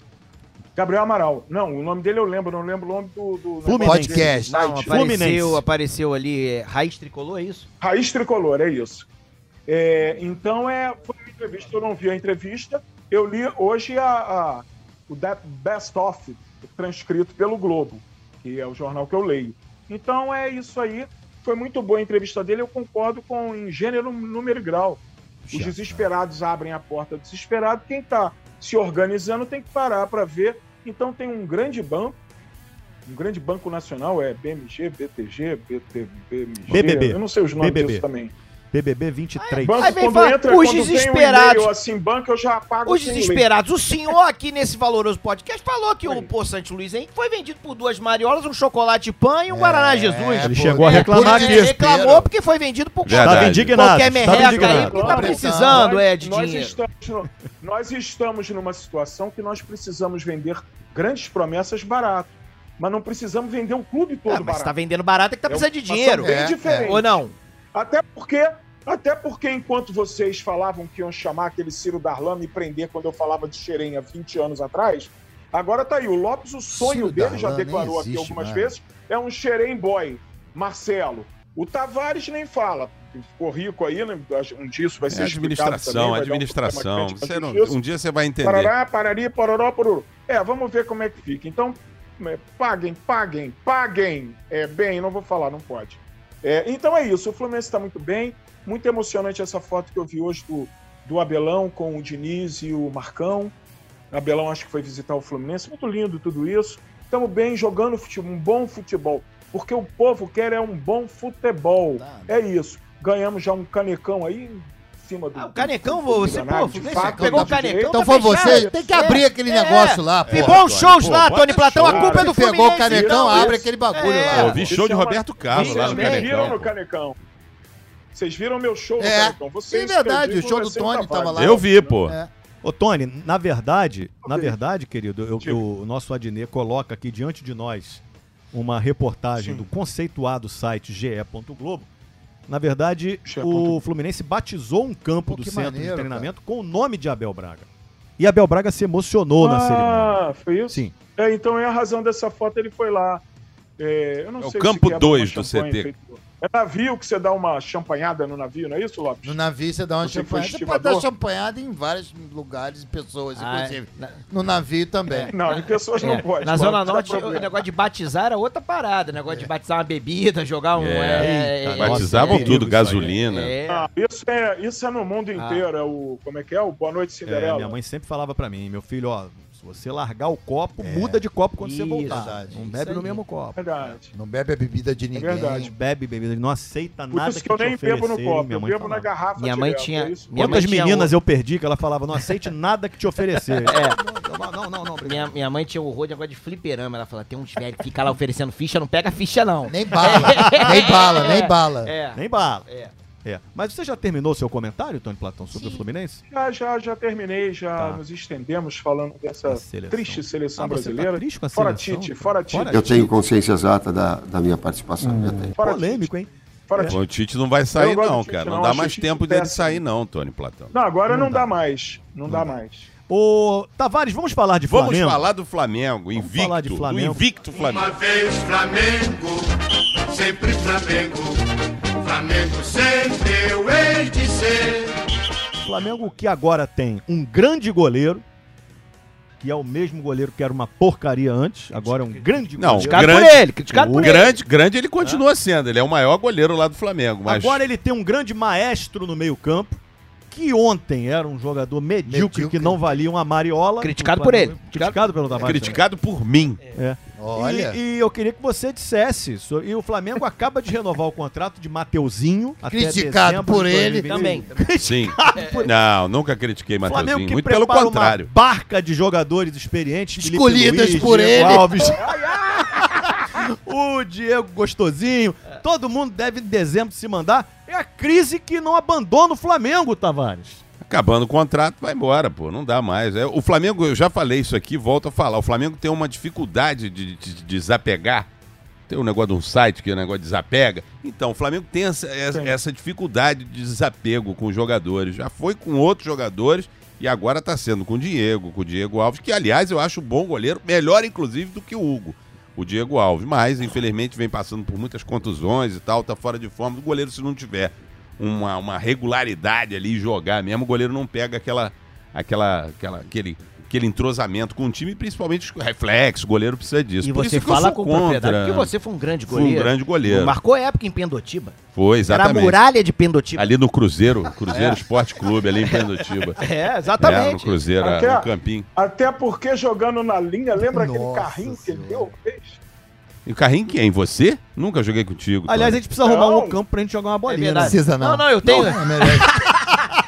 Gabriel Amaral. Não, o nome dele eu lembro, não lembro o nome do. do Fluminense. negócio dele. Podcast. Não, Site. Fluminense. apareceu, apareceu ali, é, raiz tricolor, é isso? Raiz tricolor, é isso. É, então é, foi uma entrevista, eu não vi a entrevista. Eu li hoje a, a- o That Best Off, transcrito pelo Globo, que é o jornal que eu leio. Então é isso aí. Foi muito boa a entrevista dele, eu concordo com em gênero, número e grau. Os desesperados abrem a porta do desesperado. Quem está se organizando tem que parar para ver. Então tem um grande banco, um grande banco nacional é BMG, BTG, BT, BMG. BBB. Eu não sei os nomes BBB. disso também. BBB 23. Banco, Aí vem quando falar, entra, os quando desesperados. vem um e-mail assim, banco, eu já apago Os sem ler. desesperados. O senhor aqui nesse valoroso podcast falou que o Poçante Luiz Henrique foi vendido por duas mariolas, um chocolate pan e um Guaraná Jesus. Ele chegou a é, reclamar por Ele disso. reclamou porque foi vendido por Verdade. Tava Tá indignado. qualquer Tava merreca aí, indignado. porque tá Nós- precisando, é, de nós dinheiro. estamos, no- nós estamos numa situação que nós precisamos vender grandes promessas barato. Mas não precisamos vender um clube todo Ah, mas barato. tá vendendo barato é que tá É uma precisando de situação dinheiro. Bem É, diferente. Ou não? Até porque, até porque enquanto vocês falavam que iam chamar aquele Ciro Darlan e prender quando eu falava de Xerém há 20 anos atrás, agora tá aí. O Lopes, o sonho Ciro dele, Darlan já declarou nem aqui existe algumas mais. vezes, é um Xerém boy, Marcelo. O Tavares nem fala. Ficou rico aí, né? um dia isso vai ser É explicado administração, também, vai dar um administração. problema grande, mas Você não- isso- um dia você vai entender. Parará, parari, pororó, pororó. É, vamos ver como é que fica. Então, é, paguem, paguem, paguem. É, bem, não vou falar, não pode. É, então é isso, o Fluminense está muito bem. Muito emocionante essa foto que eu vi hoje do, do Abelão com o Diniz e o Marcão. Abelão acho que foi visitar o Fluminense. Muito lindo tudo isso. Estamos bem jogando futebol, um bom futebol. Porque o povo quer é um bom futebol. É isso. Ganhamos já um canecão aí em cima do. Ah, o canecão, vô, você, pô, Fluminense pegou o canecão, tá Então foi você, É. tem que abrir aquele negócio lá, pô. E bons shows lá, Tony Platão, a culpa é do Fluminense. Pegou o canecão, Não, abre isso- aquele bagulho é. lá. Eu vi show de Isso é uma- Roberto Carlos lá no Vocês viram Canecão, no pô. Canecão. Vocês viram meu show no É. Canecão. Vocês, É verdade, que eu o digo, show do você Tony tava lá. vai. Eu vi, pô. É. Ô, Tony, na verdade, Tá na verdade, querido, eu- Tipo. eu- o nosso Adnet coloca aqui diante de nós uma reportagem do conceituado site ge.globo. Na verdade, o Fluminense batizou um campo do que centro maneiro, de treinamento com o nome de Abel Braga. E Abel Braga se emocionou na cerimônia. Ah, foi isso? Sim. É, então é a razão dessa foto, ele foi lá. É, eu não É o sei campo se quebra dois uma do champanhe CT. feito- É navio que você dá uma champanhada no navio, não é isso, Lopes? No navio você dá uma Você foi champanhada. Você pode dar estivador? champanhada em vários lugares e pessoas, Ah, inclusive. No navio também. Não, em pessoas não É, pode. Na pode Zona dar Norte, o problema. negócio de batizar era outra parada. O negócio de batizar uma bebida, jogar um. É, é, é, batizavam é, tudo, isso aí. gasolina. é. Ah, isso, é, isso é no Ah. mundo inteiro. É o, como é que é? O Boa Noite É, Cinderela. minha mãe sempre falava pra mim, meu filho, ó, se você largar o copo, É. muda de copo quando você Isso, voltar. verdade. Não Isso bebe no aí. mesmo copo. Verdade. Não bebe a bebida de ninguém. verdade. Bebe bebida, não aceita Por nada isso que, que eu te nem bebo no oferecerem, copo, minha eu mãe bebo na falava. garrafa Minha mãe direto, tinha- é isso? minha- Quantas mãe tinha meninas um- eu perdi que ela falava, não aceite nada que te oferecer. É. Minha, minha mãe tinha um horror de negócio de fliperama. Ela fala: tem uns velhos que ficam lá oferecendo ficha, não pega ficha, não. Nem bala, nem bala, nem bala. É. Nem bala. É. É. Mas você já terminou seu comentário, Tony Platão, sobre o Fluminense? Já, já, já terminei, já Tá. nos estendemos falando dessa A seleção. triste seleção Ah, você tá brasileira. triste com a fora seleção? Tite, fora Tite. Fora Eu tenho consciência exata da, da minha participação. eu tenho. Fora Polêmico, hein? É. Fora Pô, O Tite não vai Eu sair, gosto do não, Tite, cara. Não, não. dá Acho mais o Tite tempo dele péssimo. sair, não, Tony Platão. Não, agora não, dá. mais. Não, dá, mais. Ô, Tavares, vamos falar de Vamos Flamengo? falar do Flamengo, invicto. falar de Flamengo. Do invicto Flamengo. vez Flamengo, sempre Flamengo. Flamengo sempre eu hei de ser. O Flamengo que agora tem um grande goleiro, que é o mesmo goleiro que era uma porcaria antes, agora é um grande Não, goleiro. grande- Criticado por ele, criticado O por grande, grande ele continua sendo. Ele é o maior goleiro lá do Flamengo. Mas Agora ele tem um grande maestro no meio-campo, que ontem era um jogador medíocre, Medíocre. que não valia uma mariola. Criticado O por Flamengo- ele. Criticado pelo Tavares. criticado por mim. É. Olha. E, e eu queria que você dissesse. so- E o Flamengo acaba de renovar o contrato de Mateuzinho. até Criticado dezembro por de ele. 2021. Também. Sim. Não, nunca critiquei O Flamengo Mateuzinho. que Muito pelo prepara contrário. uma barca de jogadores experientes. Felipe Escolhidas Luiz, por Diego ele. Alves. o Diego Gostosinho. Todo mundo deve em dezembro se mandar. É a crise que não abandona o Flamengo, Tavares. Acabando o contrato, vai embora, pô. Não dá mais. É, o Flamengo, eu já falei isso aqui, volto a falar. O Flamengo tem uma dificuldade de, de- de desapegar. Tem um negócio de um site que é um negócio de desapega. Então, o Flamengo tem essa, essa- essa dificuldade de desapego com os jogadores. Já foi com outros jogadores e agora tá sendo com o Diego, com o Diego Alves, que, aliás, eu acho um bom goleiro, melhor, inclusive, do que o Hugo, o Diego Alves. Mas, infelizmente, vem passando por muitas contusões e tal, tá fora de forma. O goleiro, se não tiver uma, uma regularidade ali e jogar mesmo, o goleiro não pega aquela, aquela, aquela, aquele, aquele entrosamento com o time, principalmente os reflexos. O goleiro precisa disso. E Por você isso que eu fala com sou propriedade, contra. porque você foi um grande Foi um goleiro. grande goleiro. Marcou época em Pendotiba. Era Foi, a exatamente. muralha de Pendotiba. Ali no Cruzeiro, Cruzeiro Esporte Clube, ali em Pendotiba. É, É, no exatamente. Cruzeiro, Até no a- campinho. Até porque jogando na linha, lembra aquele Nossa carrinho que deu? Fez? E o carrinho quem? Você? Nunca joguei contigo. Tony. Aliás, a gente precisa arrumar Não. um campo pra gente jogar uma É bolinha. verdade. né? Precisa não. Não, não, eu tenho. É melhor,